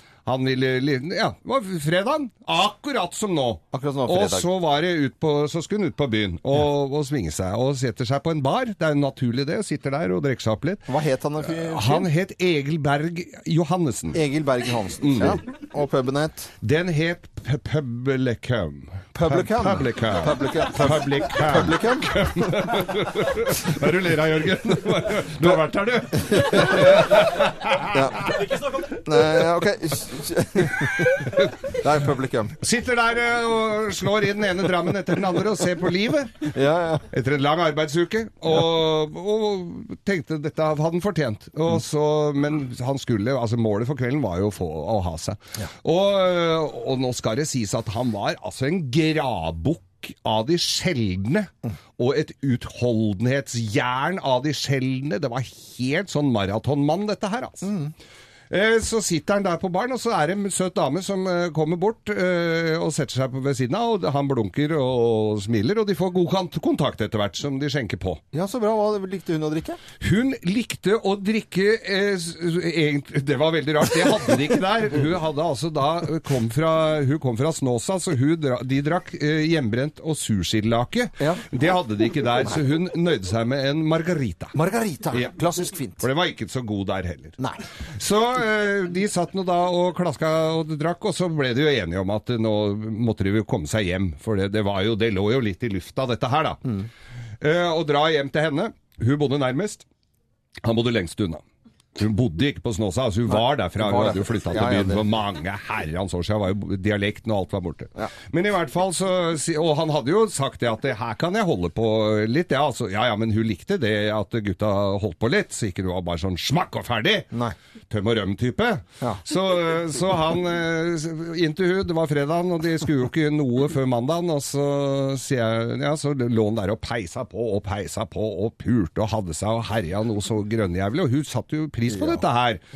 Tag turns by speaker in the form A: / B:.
A: Han ville li- Ja, det var fredagen. Akkurat som nå.
B: Akkurat som nå,
A: og
B: fredag.
A: så, var det ut på, så skulle han ut på byen og, og svinge seg. Og setter seg på en bar. Det er jo naturlig, det. Sitter der og drikker seg opp litt.
B: Hva het han? fyren?
A: Eh, Han het Egil Berg Johannessen.
B: Egil Berg Johansen.
A: Mm.
B: Ja. Og puben het?
A: Den het P- Publicum.
B: Publicum.
A: Pub- Publicum.
B: Publicum.
A: Publicum.
B: Publicum.
A: Hva er det du ler av, Jørgen? Du har vært her, du.
B: Ja. Nei, ok. Det er publikum.
A: Sitter der eh, og slår i den ene drammen etter den andre og ser på livet. Etter en lang arbeidsuke. Og, og tenkte dette hadde han fortjent. Og så, men han skulle, altså målet for kvelden var jo å få eh, å ha seg. Og, og nå skal det sies at han var altså en gradbukk. trykk av de sjeldne, og et utholdenhetsjern av de sjeldne. Det var helt sånn maratonmann, dette her, altså. Eh, Så sitter han der på baren, og så er det en søt dame som eh, kommer bort eh, og setter seg på- ved siden av. og Han blunker og smiler, og de får god kont- kontakt etter hvert som de skjenker på.
B: Ja, så bra. Hva likte hun å drikke?
A: Hun likte å drikke eh, s- egentlig, Det var veldig rart. Det hadde de ikke der. Hun hadde altså da kom fra, hun kom fra Snåsa, så hun, dra- de drakk eh, hjemmebrent og sushilake. Det hadde de ikke der, så hun nøyde seg med en margarita.
B: Margarita,
A: Klassisk fint. For den var ikke så god der heller. Så eh, de satt nå da og klaska og drakk, og så ble de jo enige om at eh, nå måtte de jo komme seg hjem. For det, det, var jo, det lå jo litt i lufta, dette her, da.
B: Mm.
A: Eh, og dra hjem til henne. Hun bodde nærmest. Han bodde lengst unna. Hun bodde ikke på Snåsa, altså hun var derfra.
B: hun
A: Hun
B: var
A: hadde jo
B: derfra.
A: flytta til
B: Ja, ja,
A: byen
B: det-
A: for mange herrens år siden. Var jo dialekten og alt var borte. Men i hvert fall så si- Og han hadde jo sagt det at det her kan jeg holde på litt, ja. Altså, ja ja, men hun likte det at gutta holdt på litt, så ikke det var bare sånn smakk og ferdig. Tøm og røm-type. Så, så han eh, Inn til hun, det var fredagen, og de skulle jo ikke noe før mandagen, og så sier jeg Ja, så lå han der og peisa på og peisa på og pulte og hadde seg og herja noe så grønnjævlig, og hun satte jo pris på dette her.